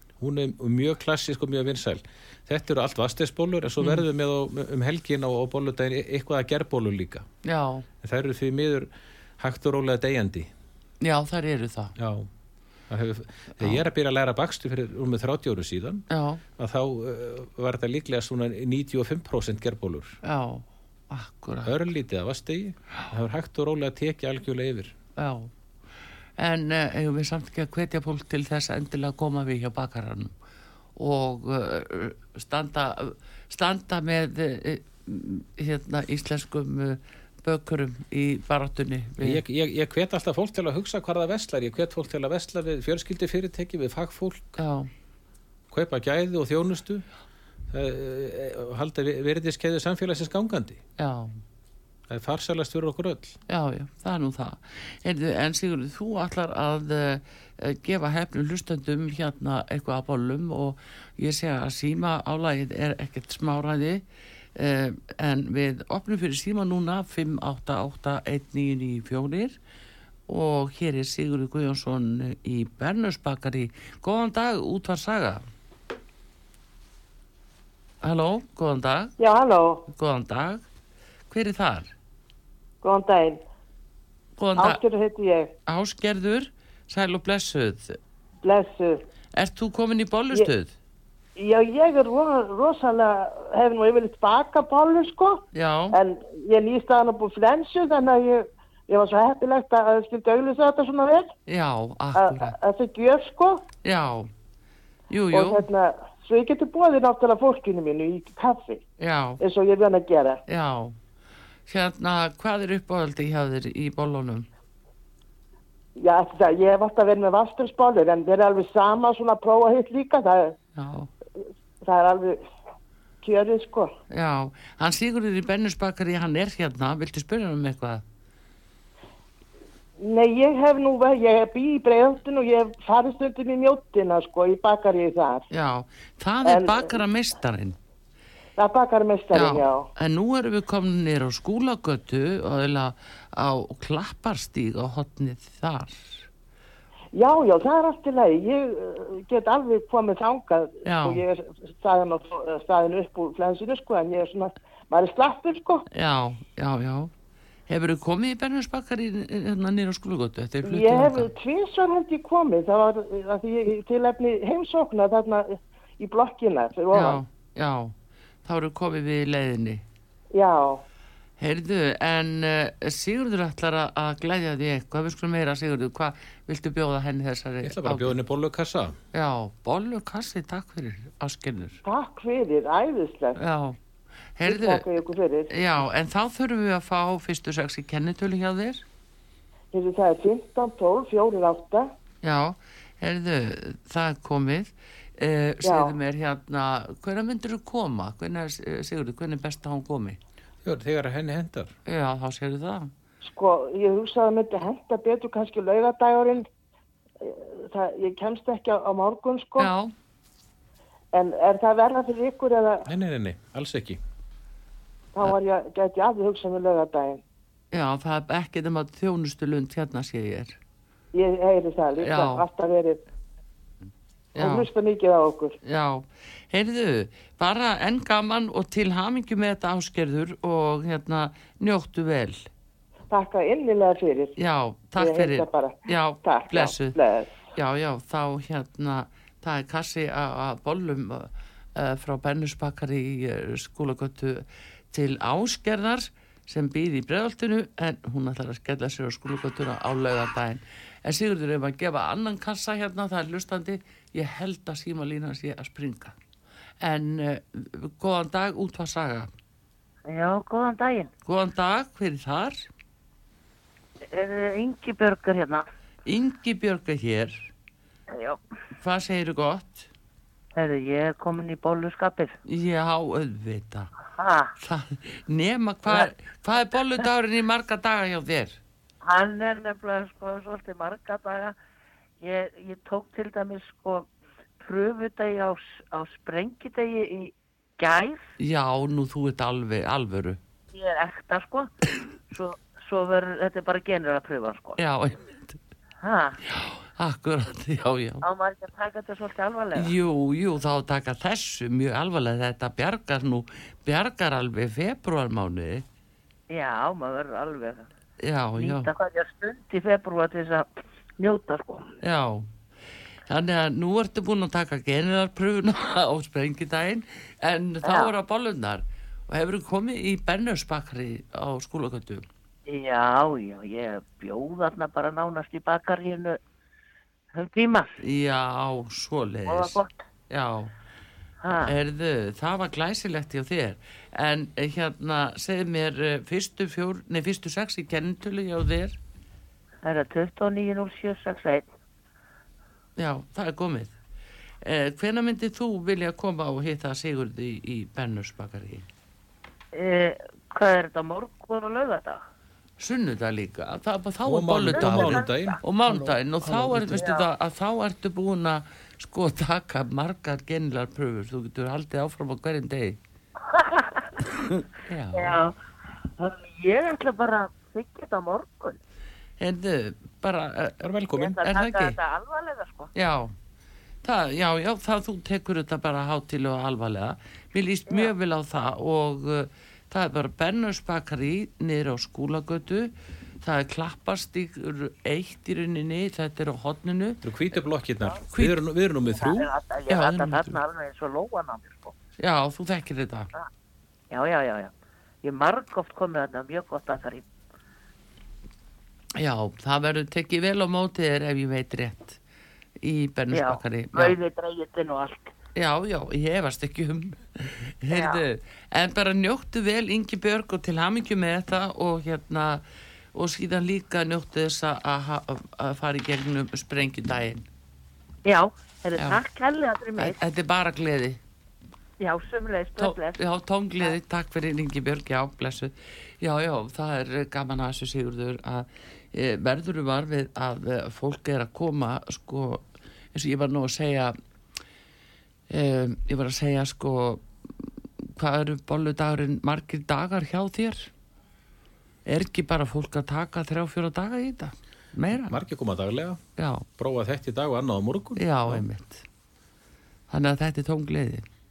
Hún er mjög klassísk og mjög vinsæl. Þetta eru allt vastisbólur Mm. en svo verðum við með á, um helgin og, og bóludaginn eitthvað að gerbólu líka. Já, En það eru því miður hægt og rólega degjandi. já, þar eru það. Já. Hefur, þegar ég er að byrja að læra bakstu fyrir um 30 áru síðan Já, að þá uh, var þetta líklega svona 95% gerbólur. já, akkurat. Örlítið að vastegi. Það er hægt og rólega að tekja algjörlega yfir. Já, en uh, eigum við samt ekki að hvetja fólk til þess að endilega koma við hjá bakaranum og uh, standa, standa með uh, hérna íslenskum uh, bökurum í baráttunni. við- Ég, ég, ég hvet alltaf fólk til að hugsa hvað það veslar. Ég hvet fólk til að vesla við fjölskyldi við fagfólk, Já, kaupa gæði og þjónustu eh, og halda vi- virðiskeiðu samfélagsins gangandi. já, Það er farsælast fyrir okkur öll. já, já, það er nú það. Heyrðu, en Sigurður, þú allar að uh, gefa hefnum hlustendum hérna eitthvað að bollum og ég segja að síma álægið er ekkert smáræði uh, en við opnum fyrir síma núna 5881994 og hér er Sigurður Guðjónsson í Bernusbakari. Góðan dag, útvar saga. Halló, góðan dag, Já, halló, góðan dag. Hver er þar? góðan daginn. Góðan dag. Ástur heiti ég, Ásgerður, sæl og blessuð. blessuð. Ert þú komin í bollustuð? Já, ég er ro- rosalega, hef nú yfirleitt bakabólu, sko, Já, en ég nýst að hann upp úr flensu, þannig að ég, ég var svo heppilegt að það skildi auðvitað þetta svona vel, já, að akkurat, að þetta gjöf, sko, já, jú, og jú, hérna, svo ég geti bóðið náttúrulega fólkinu mínu í kaffi, já, eins og ég vana að gera. já. Hérna, hvað er uppáhaldi hjá þér í bollunum? Já, þetta, ég hef alltaf verið með vastursbólur, en við erum alveg sama svona að prófa hitt líka, það, er- Já, það er alveg kjörið, sko. já, hann Sigurður í Bennusbakari, hann er hérna, viltu spyrja hann um eitthvað? Nei, ég hef nú, ver- ég hef bý í breiðholtin og ég hef farið stundum í mjóttina, sko, í bakarið þar. Já, það er En- bakara meistarinn. Það bakar mestarinn, já. En nú erum við komin nýr á skúlagötu og eiginlega á klapparstíg á hotnið þar. Já, já, það er allt í lagi. Ég uh, get alveg komið þangað Já. og ég er staðin, á, staðin upp úr flensinu, sko, en ég er svona, maður er slappur, sko. Já, já, já. Hefur þið komið í Bernhansbakari hérna nýr á skúlagötu? Þetta er fluttur Ég hef þangað. tvisvar held ég komið, það var uh, að því ég tilefni heimsókna þarna í blokkina fyrir ofan. Já, já. Þá eru komið við í leiðinni. Já, Heyrðu, en uh, Sigurður ætlar að- að glæðja því eitthvað. Við skulum meira Sigurður, hvað viltu bjóða henni þessari? Ég ætla bara að bjóða henni bollukassa. Já, bollur kassi, takk fyrir, áskennur. takk fyrir, æðislegt. Já, Ég heyrðu, Takk ykkur fyrir. já, en þá þurfum við að fá fyrstu sexi kennitölu hjá þér. Heyrðu, það er 15, 12, 4, 8. Já, heyrðu, það er komið. Uh, segðu mér hérna, hvernig myndur þú koma? Hvernig, Sigurður, hvernig er best að hún komi? Jú, Þegar henni hendar. Já, þá segðu það. Sko, ég hugsaði að myndi henda betur kannski laugardagurinn. Það, ég kemst ekki á, á morgun, sko. Já, En er það verða fyrir ykkur eða Nei, nei, nei, nei, alls ekki. þá var ég, gæti ég alveg hugsað með laugardaginn. já, það er ekki þeim að þjónustu lund hérna sé ég er. Ég heyri það líka, Já. alltaf verið. Já. Og hlusta mikið á okkur. Já, heyrðu, bara enn gaman og til hamingju með þetta áskerður og hérna, njóttu vel. Takka innilega fyrir. Já, takk Ég heita fyrir. bara. Já, Takk. já, blessuð. Bless. Já, já, þá hérna, það er kassi a- að bollum uh, frá Bennusbakari í uh, skólagötu til áskerðar sem býði í breðaltinu en hún ætlar að skella sér á skólagötuna á laugardaginn. En Sigurður, ef maður gefa annan kassa hérna, það er lustandi, ég held að síma lína sé að springa. En uh, góðan dag, útvað saga. Já, góðan daginn. Góðan dag, hver er þar? Er yngi börgur hérna? Ingi Björg er hér. Já. Hvað segirðu gott? Herðu, ég er komin í bóluskapið. Já, auðvitað. Ha, Það, nema hvað, hvað er bolludagurinn í marga daga hjá þér? hann er nefnilega sko svolítið marga daga. Ég, ég tók til dæmis sko pröfudegi á, s- á sprengidegi í gær. Já, nú þú ert alveg, alvöru. Ég er ekta sko. Svo, svo verður, þetta er bara genur að pröfa sko. Já, einmitt. Ha, akkurat, já, já. á maður ekki að taka þetta svolítið alvarlega. Jú, jú, þá að taka þessu mjög alvarlega. Þetta bjargar nú, bjargar alveg februarmánuði. Já, maður verður alveg að Já, já, nýta hvað ég stund í februar til þess að njóta sko. já. Þannig að nú ertu búin að taka generalpröfuna á sprengidaginn en þá Já. eru að bollunar og hefur komið í Bennusbakri á skólagötu. Já, já, ég bjóð þarna bara nánast í bakarínu um tíma. Já, Og það var svoleiðis. gott. Já, Ha, erðu, það var glæsilegt hjá þér, en eh, hérna, segð mér, eh, fyrstu fjór, nei, fyrstu sex í kennitölu hjá þér, það er 29.07.61. já, það er komið. Eh, hvena myndið þú vilja koma og hitta Sigurði í, í Bennusbakari? E, hvað er þetta morgun og laugardag? Sunnudag líka, það, þá Og er mánu- og bolludagurinn. mánudaginn. og mánudaginn og þá, er, veistu, það, að þá ertu búin að sko taka margar genilar pröfur þú getur haldið áfram á hverjum degi já, Já, það- ég ætla bara að byggja þetta á morgun. en þau bara eh, Það er Ég velkomin. ætla Er að það taka ekki? þetta alvarlega sko. já það, já, já, það þú tekur þetta bara hátil og alvarlega mér líst mjög vel á það og uh, það er bara Bennus Bakari niður á skúlagötu það er klapparstíkur eitt í rauninni, þetta er á hodninu Þú hvítu blokkirnar. Hvít- Við erum, við erum nummið Það þrjú. er alltaf, Já, ég ætla það er þarna alveg eins og lóan á mér sko. já, þú þekkir þetta Já, já, já, já. Ég marg oft komið þarna mjög gott bakarí. Já, það verður tekið vel á mótið þér ef ég veit rétt í Já, Bernusbakari. Já, rauði dreigitinn og allt. já, já, ég hefast ekki um. Heyrðu, en bara njóttu vel Ingi Björg og til hamingju með þetta og hérna og síðan líka njóttu þess að- að ha- að fara í gegnum sprengjudaginn. Já, það er Já. takk helga fyrir mig. Þetta er bara gleði. Já, sömulegis, Tó- blöðblöð. Já, tóngleði, takk fyrir Ingi Björg, já, blessu. Já, já, það er gaman að þessu Sigurður að eh, verður var við að eh, fólk er að koma sko, eins og ég var nú að segja um, ég var að segja sko hvað eru bolludagurinn margir dagar hjá þér er ekki bara fólk að taka þrjá fjóra daga í þetta meira, Margir koma daglega, já, prófa þetta í dag og annað á morgun. já, einmitt þannig að þetta er tóm gleði